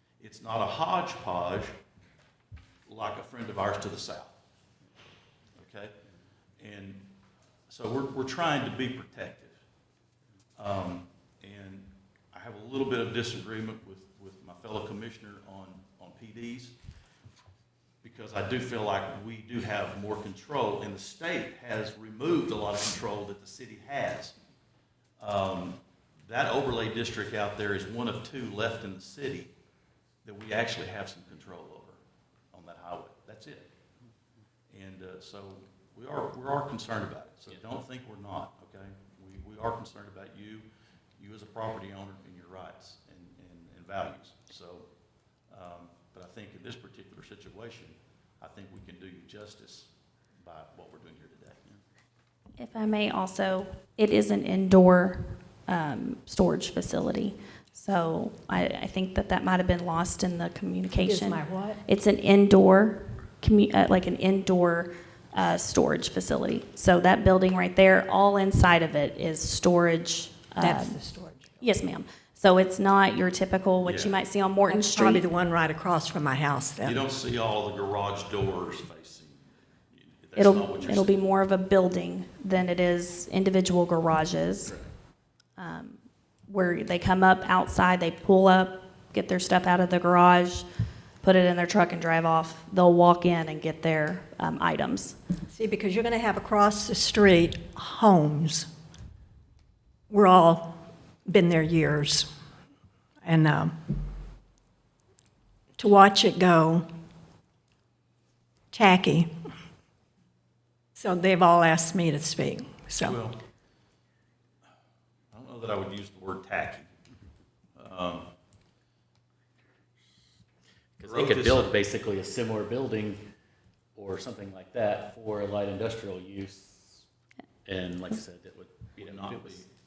it's not a hodgepodge like a friend of ours to the south. Okay? And so we're, we're trying to be protective. Um, and I have a little bit of disagreement with, with my fellow commissioner on, on PDs because I do feel like we do have more control, and the state has removed a lot of control that the city has. Um, That overlay district out there is one of two left in the city that we actually have some control over on that highway. That's it. And uh, so we are, we are concerned about it, so don't think we're not, okay? We, we are concerned about you, you as a property owner and your rights and, and- and values, so. Um, But I think in this particular situation, I think we can do you justice by what we're doing here today. If I may also, it is an indoor um, storage facility, so I, I think that that might have been lost in the Is communication. my what? It's an indoor, commu- uh, like an indoor uh, storage facility. So that building right there, all inside of it is storage. um, That's the storage. Yes, ma'am. So it's not your typical, what Yeah. you might see on Morton That's probably Street. the one right across from my house You then. don't see all the garage doors facing, that's not It'll, what you're it'll be seeing. more of a building than it is individual garages. um, Where they come up outside, they pull up, get their stuff out of the garage, put it in their truck and drive off. They'll walk in and get their um, items. See, because you're going to have across the street homes. We're all been there years. And um, to watch it go tacky. So they've all asked me to speak, so. Well, I don't know that I would use the word tacky. Um, Because they could build basically a similar building or something like that for light industrial use. And like I said, it would, you know, if it was-